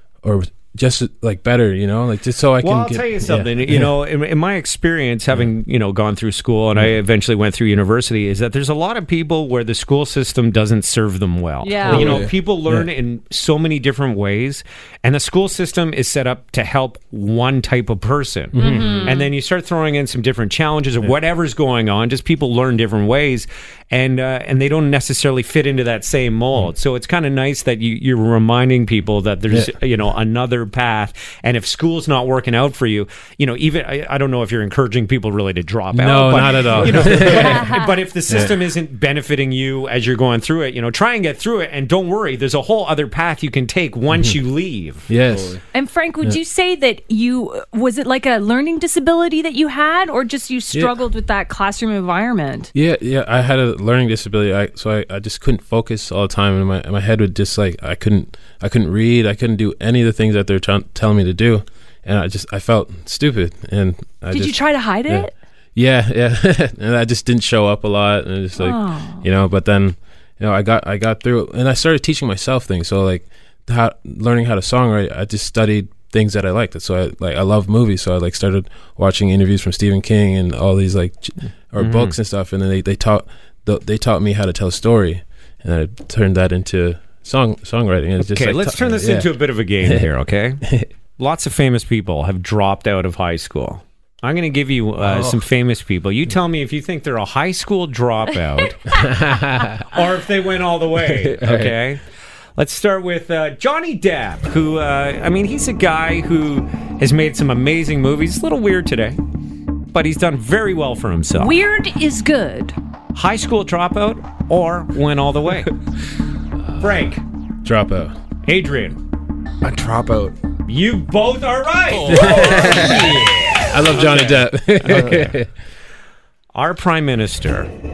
or just like better, you know, like just so I Well, can. I'll get- tell you yeah, something. yeah. You know, in, in my experience, having you know gone through school, and I eventually went through university, is that there's a lot of people where the school system doesn't serve them well. Yeah. you know, Oh, yeah. people learn in so many different ways, and the school system is set up to help one type of person, Mm-hmm. and then you start throwing in some different challenges or whatever's going on. Just people learn different ways, and uh, and they don't necessarily fit into that same mold. So it's kind of nice that you, you're reminding people that there's Mm. Yeah. you know another path and if school's not working out for you you know even i, I don't know if you're encouraging people really to drop out No, not at all. you know, but, if, but if the system isn't benefiting you as you're going through it you know try and get through it and don't worry there's a whole other path you can take once you leave Yes. And Frank, would you say that you was it like a learning disability that you had, or just you struggled with that classroom environment? Yeah, yeah. I had a learning disability, I, so I, I just couldn't focus all the time, and my my head would just like I couldn't I couldn't read, I couldn't do any of the things that they're tell- telling me to do, and I just I felt stupid, and I Did just, you try to hide yeah. it? Yeah, yeah. and I just didn't show up a lot, and just like you know. But then you know, I got I got through, it, and I started teaching myself things. So like how, learning how to songwrite, I just studied things that I liked. So I like I love movies, so I like started watching interviews from Stephen King and all these like ch- or Mm-hmm. books and stuff, and then they they taught th- they taught me how to tell a story, and I turned that into song songwriting. And it's just, okay like, let's t- turn this yeah. into a bit of a game here okay lots of famous people have dropped out of high school I'm going to give you Oh. uh, some famous people. You tell me if you think they're a high school dropout or if they went all the way. Okay. Let's start with uh, Johnny Depp, who, uh, I mean, he's a guy who has made some amazing movies. A little weird today, but he's done very well for himself. Weird is good. High school dropout or went all the way? Frank, dropout. Adrian, A dropout. you both are right. I love Johnny Depp. Our Prime Minister,